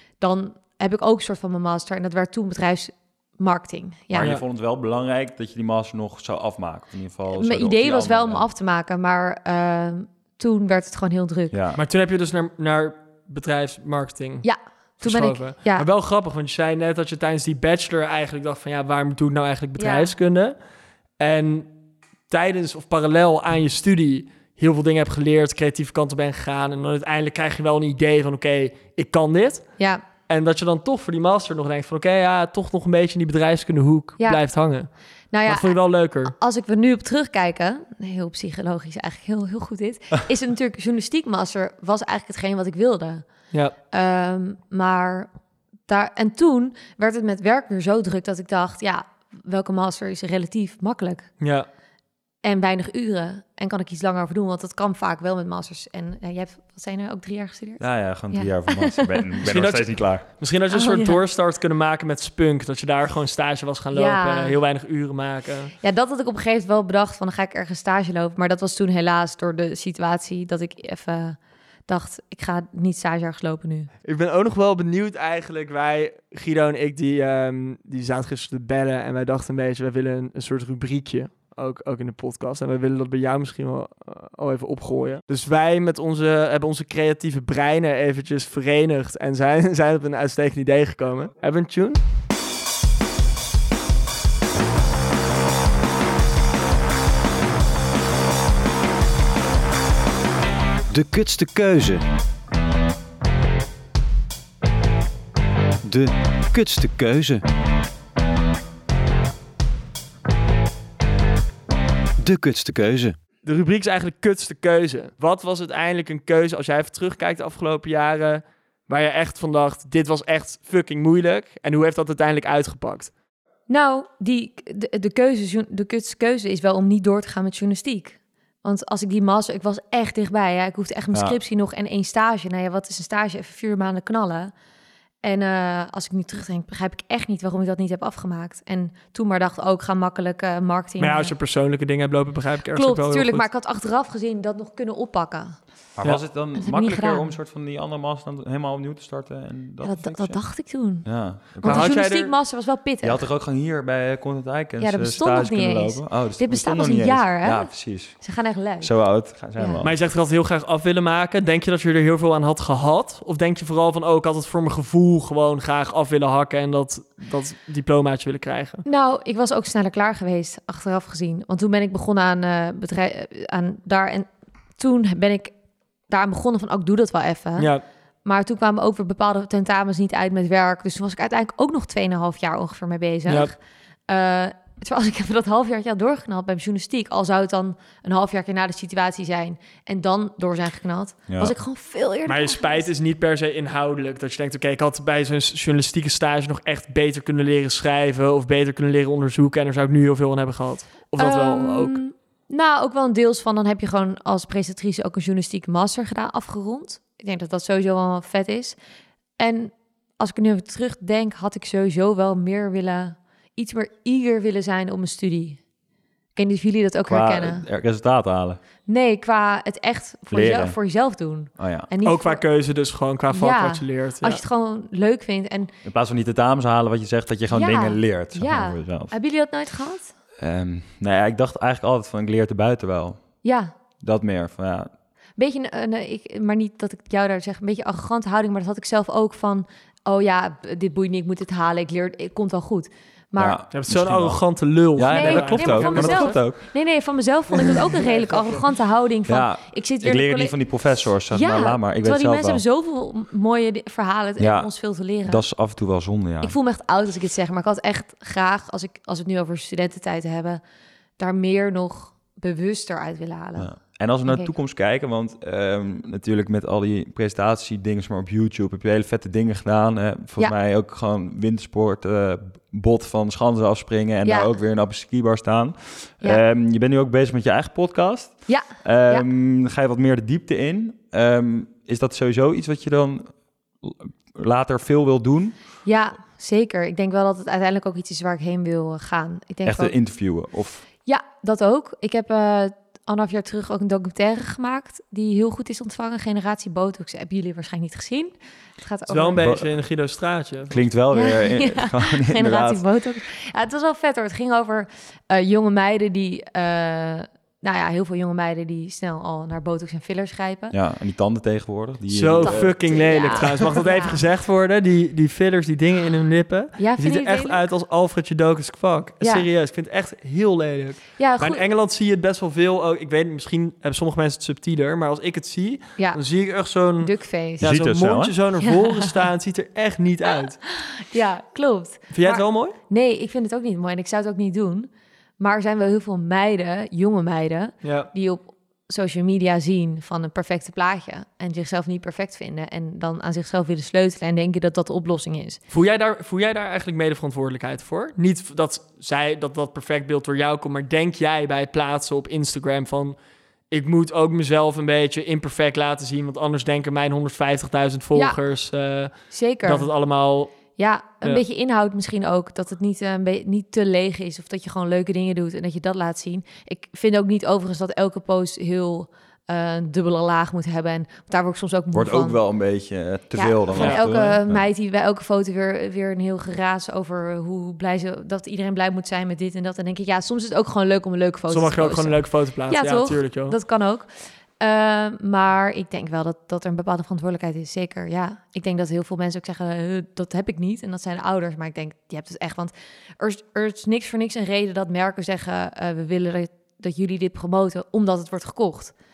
dan heb ik ook een soort van mijn master en dat werd toen bedrijfsmarketing. Ja. Maar je vond het wel belangrijk dat je die master nog zou afmaken. Of in ieder geval. zo Mijn de idee was wel om af te maken, maar eh, toen werd het gewoon heel druk. Ja. maar toen heb je dus naar, naar bedrijfsmarketing Ja, Toen ben ik, ja, Maar wel grappig, want je zei net dat je tijdens die bachelor eigenlijk dacht van... ja, waarom doe ik nou eigenlijk bedrijfskunde? En tijdens of parallel aan je studie heel veel dingen hebt geleerd... creatieve kanten ben gegaan... en dan uiteindelijk krijg je wel een idee van... oké, ik kan dit. ja, En dat je dan toch voor die master nog denkt van... oké, ja, toch nog een beetje in die bedrijfskundehoek Ja. blijft hangen. Nou ja, dat vond je wel leuker. als ik er nu op terugkijken, heel psychologisch eigenlijk heel, heel goed dit, is het natuurlijk journalistiek master was eigenlijk hetgeen wat ik wilde. Ja, Ehm, maar daar, en toen werd het met werk weer zo druk dat ik dacht, ja, welke master is relatief makkelijk ja. en weinig uren en kan ik iets langer over doen, want dat kan vaak wel met masters. En eh, jij hebt, wat zijn er, ook drie jaar gestudeerd? Ja, ja, gewoon Ja. drie jaar van master. Ik ben, ik ben Misschien nog dat steeds je- niet klaar. Misschien had je een Oh, soort ja. doorstart kunnen maken met Spunk. Dat je daar gewoon stage was gaan lopen. Ja. heel weinig uren maken. Ja, dat had ik op een gegeven moment wel bedacht van dan ga ik ergens stage lopen, maar dat was toen helaas door de situatie dat ik even dacht, ik ga niet ergens lopen nu. Ik ben ook nog wel benieuwd eigenlijk. Wij, Guido en ik, die, ehm, die zaten gisteren te bellen. En wij dachten een beetje, wij willen een, een soort rubriekje. Ook, ook in de podcast. En wij willen dat bij jou misschien wel eh, even opgooien. Dus wij met onze, hebben onze creatieve breinen eventjes verenigd. En zijn, zijn op een uitstekend idee gekomen. Hebben we een tune? De kutste keuze. De kutste keuze. De kutste keuze. De rubriek is eigenlijk kutste keuze. Wat was uiteindelijk een keuze als jij even terugkijkt de afgelopen jaren... waar je echt van dacht, dit was echt fucking moeilijk. En hoe heeft dat uiteindelijk uitgepakt? Nou, die, de, de, keuze, de kutste keuze is wel om niet door te gaan met journalistiek. Want als ik die master, ik was echt dichtbij. Ja. Ik hoefde echt mijn Ja. scriptie nog en één stage. Nou ja, wat is een stage? Even vier maanden knallen. En eh, als ik nu terugdenk, begrijp ik echt niet waarom ik dat niet heb afgemaakt. En toen maar dacht, ook oh, ik ga makkelijk eh, marketing. Maar ja, als je eh, persoonlijke dingen hebt lopen, begrijp ik ergens Klopt, wel heel tuurlijk. Maar ik had achteraf gezien dat nog kunnen oppakken. Maar Ja. was het dan makkelijker om een soort van die andere master dan helemaal opnieuw te starten? En dat, Ja, dat, dat, dacht ik toen. Ja. Maar Want de had jij journalistiek master was wel pittig. Je had toch ook gewoon hier bij eh, Content Icons Ja, dat eh, bestond nog niet eens. Oh, dus Dit dat bestaat pas nog een jaar, hè? Ja, precies. Ze gaan echt lui. Zo oud gaan zijn Ja. we al. Maar je zegt altijd heel graag af willen maken. Denk je dat je er heel veel aan had gehad? Of denk je vooral van, oh, ik had het voor mijn gevoel gewoon graag af willen hakken... en dat, dat diplomaatje willen krijgen? Nou, ik was ook sneller klaar geweest, achteraf gezien. Want toen ben ik begonnen aan, bedrijf, eh, aan daar. En toen ben ik daar begonnen van, ook doe dat wel even. Ja, Maar toen kwamen ook weer bepaalde tentamens niet uit met werk. Dus toen was ik uiteindelijk ook nog 2,5 jaar ongeveer mee bezig. Eh, terwijl als ik even dat halfjaartje had doorgeknald bij journalistiek... al zou het dan een halfjaartje na de situatie zijn... en dan door zijn geknald... Ja. was ik gewoon veel eerder maar je spijt is niet per se inhoudelijk. Dat je denkt, oké, ik had bij zo'n journalistieke stage... nog echt beter kunnen leren schrijven... of beter kunnen leren onderzoeken... en daar zou ik nu heel veel aan hebben gehad. Of dat wel Ehm, ook. Nou, ook wel een deels van. Dan heb je gewoon als presentatrice ook een journalistiek master gedaan, afgerond. Ik denk dat dat sowieso wel vet is. En als ik er nu even terugdenk, had ik sowieso wel meer willen, iets meer eager willen zijn om een studie. Ik weet niet of jullie dat ook Qua herkennen. resultaten halen. Nee, qua het echt voor, jezelf, voor jezelf doen. Oh ja. En niet Ook qua voor- keuze, dus gewoon qua vak Ja, wat je leert. Als je het gewoon leuk vindt. En In plaats van niet de tentamens halen wat je zegt, dat je gewoon Ja. dingen leert. Zeg Ja. maar, voor jezelf. hebben jullie dat nooit gehad? Ehm, nou ja, ik dacht eigenlijk altijd van ik leer er buiten wel. Ja, Dat meer. Van, ja, beetje, een, een- ik, maar niet dat ik jou daar zeg, een beetje arrogante houding, maar dat had ik zelf ook van, oh ja, dit boeit niet, ik moet dit halen, ik leer, het komt wel goed. Maar ja, Je hebt zo'n arrogante lul. Ja, Nee, nee, dat klopt nee, maar ook. Maar dat mezelf. klopt ook. nee, nee, van mezelf vond ik dat ook een redelijk arrogante houding van, Ja, ik zit ik weer leer het colle- niet van die professors. Zeg ja, maar, laat maar. Ik weet terwijl het die zelf mensen wel. hebben zoveel mooie verhalen en Ja, ons veel te leren. Dat is af en toe wel zonde, ja. Ik voel me echt oud als ik het zeg, maar ik had echt graag, als, ik, als we het nu over studententijd hebben, daar meer nog bewuster uit willen halen. Ja. En als we naar de ik. toekomst kijken, want ehm, natuurlijk met al die presentatiedingen maar op YouTube heb je hele vette dingen gedaan. Hè. Volgens Ja. mij ook gewoon wintersport, eh, bot van schansen afspringen en Ja. daar ook weer een op een skibar staan. Ja. Ehm, je bent nu ook bezig met je eigen podcast. Ja, Ehm, ga je wat meer de diepte in. Ehm, is dat sowieso iets wat je dan later veel wil doen? ja, zeker. Ik denk wel dat het uiteindelijk ook iets is waar ik heen wil eh, gaan. Ik denk Echt interviewen? Of, Ja, dat ook. Ik heb eh anderhalf jaar terug ook een documentaire gemaakt die heel goed is ontvangen. Generatie Botox hebben jullie waarschijnlijk niet gezien. Het gaat Het is wel een over beetje in Guido Straatje. klinkt wel Ja, weer... in- ja. generatie. Botox. Ja, het was wel vet hoor. Het ging over eh, jonge meiden die eh, nou ja, heel veel jonge meiden die snel al naar botox en fillers grijpen. Ja, en die tanden tegenwoordig. Die, Zo Dat- fucking lelijk ja. trouwens. Mag dat even gezegd worden? Die, die fillers, die dingen in hun lippen. Ja, Die ziet er echt lelijk? uit als Alfred Jodokus kwak. Ja. Serieus, ik vind het echt heel lelijk. Ja, Maar in. Engeland zie je het best wel veel. Ook, ik weet niet, misschien hebben sommige mensen het subtieler. Maar als ik het zie, Ja, dan zie ik echt zo'n duckface. ja, ziet zo'n mondje zo naar Ja. voren staan. Het ziet er echt niet uit. Ja, klopt. Vind jij het wel mooi? Nee, ik vind het ook niet mooi en ik zou het ook niet doen. Maar er zijn wel heel veel meiden, jonge meiden, Ja. die op social media zien van een perfecte plaatje en zichzelf niet perfect vinden en dan aan zichzelf willen sleutelen en denken dat dat de oplossing is. Voel jij, daar, voel jij daar eigenlijk mede verantwoordelijkheid voor? Niet dat zij dat dat perfect beeld door jou komt, maar denk jij bij het plaatsen op Instagram van ik moet ook mezelf een beetje imperfect laten zien, want anders denken mijn 150.000 volgers eh, Zeker. dat het allemaal Ja, een Ja. beetje inhoud misschien ook. Dat het niet, eh, een niet te leeg is. Of dat je gewoon leuke dingen doet en dat je dat laat zien. Ik vind ook niet overigens dat elke post heel eh, dubbele laag moet hebben. En daar word ik soms ook moe Wordt van. ook wel een beetje eh, te Ja, veel dan Van elke? Ja. meid die bij elke foto weer, weer een heel geraas over hoe blij ze... Dat iedereen blij moet zijn met dit en dat. En denk ik, ja, soms is het ook gewoon leuk om een leuke foto Zo mag te je ook gewoon een leuke foto plaatsen. Ja, Ja, toch? tuurlijk joh. Dat kan ook. Eh, maar ik denk wel dat, dat er een bepaalde verantwoordelijkheid is. Zeker, ja. Ik denk dat heel veel mensen ook zeggen, dat heb ik niet. En dat zijn de ouders. Maar ik denk, je hebt het echt. Want er is, er is niks voor niks een reden dat merken zeggen... eh, we willen dat, dat jullie dit promoten, omdat het wordt gekocht.